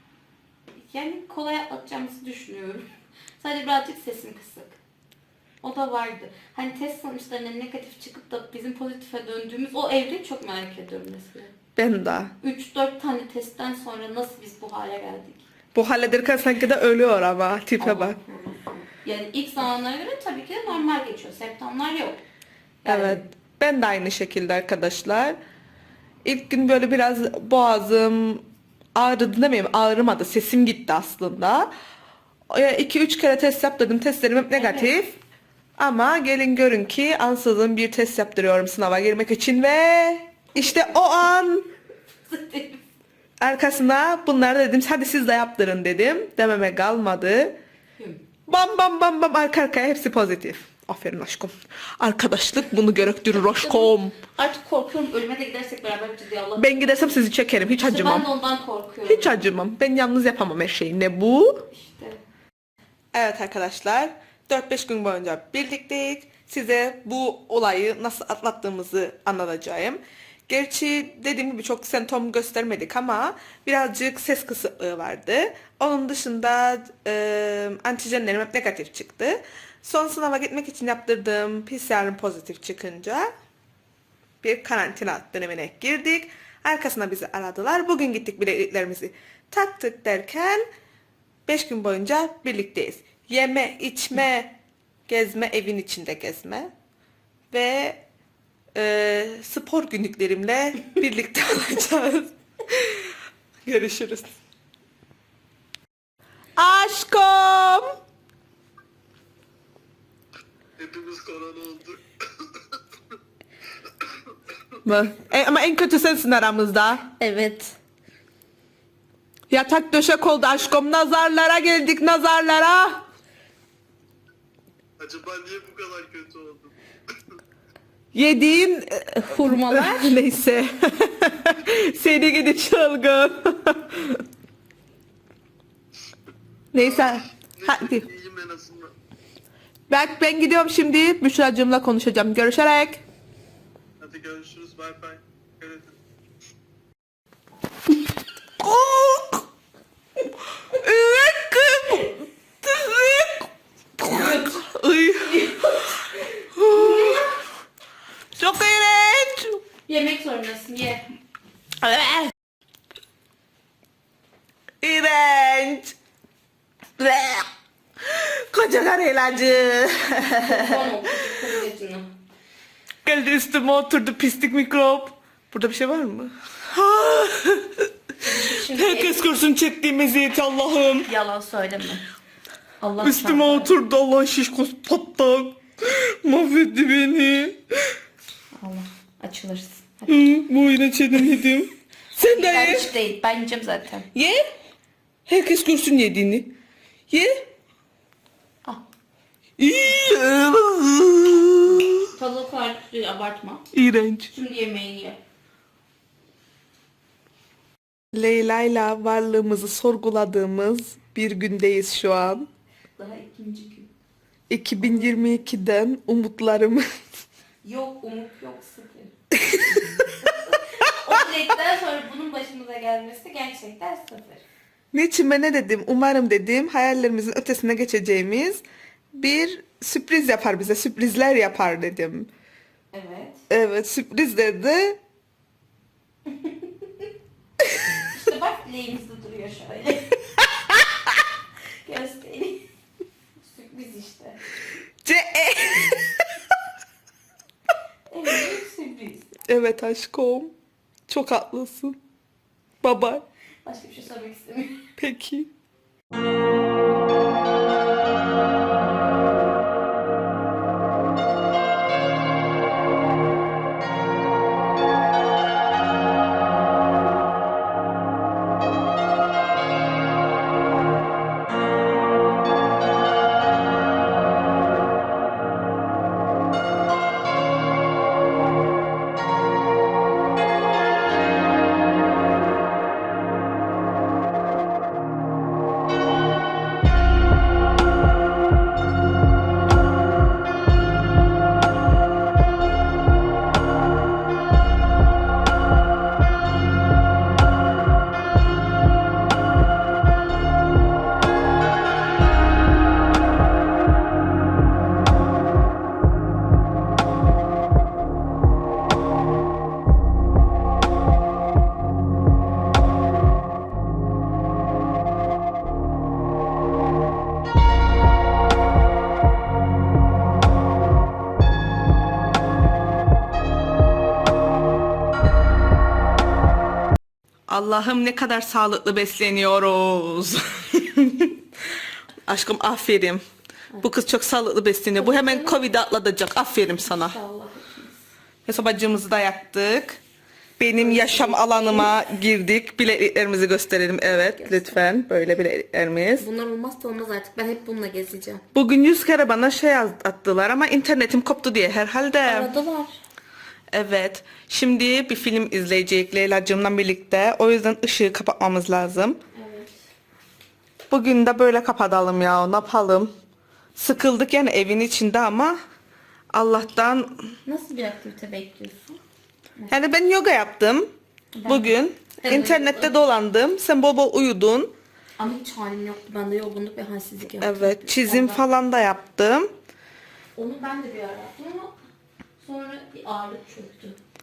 Yani kolay atlatacağımızı düşünüyorum. Sadece birazcık sesim kısık. O da vardı. Hani test sonuçlarına negatif çıkıp da bizim pozitife döndüğümüz o evreyi çok merak ediyorum mesela. Ben de. 3-4 tane testten sonra nasıl biz bu hale geldik? Bu hallederken sanki de ölüyor ama tipe Allah bak. Yani ilk zamanlara göre tabii ki de normal geçiyor. Septomlar yok. Yani Evet. Ben de aynı şekilde arkadaşlar. İlk gün böyle biraz boğazım ağrıdı demeyeyim ağrımadı. Sesim gitti aslında. 2-3 kere test yaptırdım. Testlerim hep negatif. Ama gelin görün ki ansızın bir test yaptırıyorum sınava girmek için ve işte o an arkasına bunları dedim hadi siz de yaptırın dedim. Dememe kalmadı. Bam bam bam bam arka arkaya hepsi pozitif. Aferin aşkım. Arkadaşlık bunu gerektirir aşkım. Artık korkuyorum ölüme de gidersek beraber ciddi Allah. Ben gidersem sizi çekerim. Hiç İşte ben acımam. de ondan korkuyorum. Hiç acımam. Ben yalnız yapamam her şeyi. Ne bu? İşte. Evet arkadaşlar. 4-5 gün boyunca birlikteyiz. Size bu olayı nasıl atlattığımızı anlatacağım. Gerçi dediğim gibi çok semptom göstermedik ama birazcık ses kısıklığı vardı. Onun dışında e, antijenlerim hep negatif çıktı. Son sınava gitmek için yaptırdığım PCR'ım pozitif çıkınca bir karantina dönemine girdik. Arkasına bizi aradılar. Bugün gittik bilekliklerimizi taktık derken 5 gün boyunca birlikteyiz. Yeme, içme, gezme, evin içinde gezme ve e, spor günlüklerimle birlikte olacağız. Görüşürüz. Aşkım. Hepimiz korona olduk. Bak, e, ama en kötü sensin aramızda. Evet. Yatak döşek oldu aşkım. Nazarlara geldik nazarlara. Acaba niye bu kadar kötü oldum? Yediğin e, Hurmalar. neyse. Seni gidi çılgın. Neyse. Hadi. İyiyim en azından. Ben, ben gidiyorum şimdi. Büşra'cığımla konuşacağım. Görüşerek. Hadi görüşürüz. Bay bay. Dikkat edin. Ay. Çok iğrenç. Yemek zorundasın ye. Evet. İğrenç. Koca karı ilacı. Son oldu. Kırıcını. Geldi üstüme oturdu pislik mikrop. Burada bir şey var mı? Şimdi Herkes görsün çektiğim eziyeti Allah'ım. yalan söyleme. Allah Üstüme çarpar. oturdu Allah şişkos patlak. Mahvetti beni. Allah açılırsın. Hı, bu iğrenç yedim. Sen de Ben ye. hiç değil. Ben yiyeceğim zaten. Ye. Herkes görsün yediğini. Ye. Al. İyi. Tadı değil, abartma. İğrenç. Şimdi yemeğini ye. Leyla'yla varlığımızı sorguladığımız bir gündeyiz şu an. Daha ikinci gün. 2022'den umutlarımı Yok umut yok sıfır. O dilekten sonra bunun başımıza gelmesi gerçekten sıfır. Niçin ben ne dedim? Umarım dedim hayallerimizin ötesine geçeceğimiz bir sürpriz yapar bize. Sürprizler yapar dedim. Evet. Evet sürprizler de İşte bak dileğimiz de duruyor şöyle. Göstereyim. Sürpriz işte. C Evet sürpriz. Evet aşkım. Çok haklısın. Baba. Başka bir şey söylemek istemiyorum. Peki. Allah'ım ne kadar sağlıklı besleniyoruz. Aşkım aferin. Bu kız çok sağlıklı besleniyor. Bu hemen Covid'i atlatacak. Aferin sana. İnşallah. Hesabacımızı da yaktık. Benim yaşam alanıma girdik. Bilekliklerimizi gösterelim. Evet lütfen. Böyle bilekliklerimiz. Bunlar olmazsa olmaz artık. Ben hep bununla gezeceğim. Bugün yüz kere bana şey yaz- attılar ama internetim koptu diye herhalde. Arada var. Evet. Şimdi bir film izleyecek Leyla'cığımla birlikte. O yüzden ışığı kapatmamız lazım. Evet. Bugün de böyle kapatalım ya. Ne yapalım? Sıkıldık yani evin içinde ama Allah'tan Nasıl bir aktivite bekliyorsun? yani ben yoga yaptım. Ben- Bugün Evet, internette dolandım. Sen bol bol uyudun. Ama hiç halim yoktu. Ben de yorgunluk ve halsizlik yaptım. Evet, çizim Ondan- falan da yaptım. Onu ben de bir ara yaptım ama sonra bir ağırlık çöktü.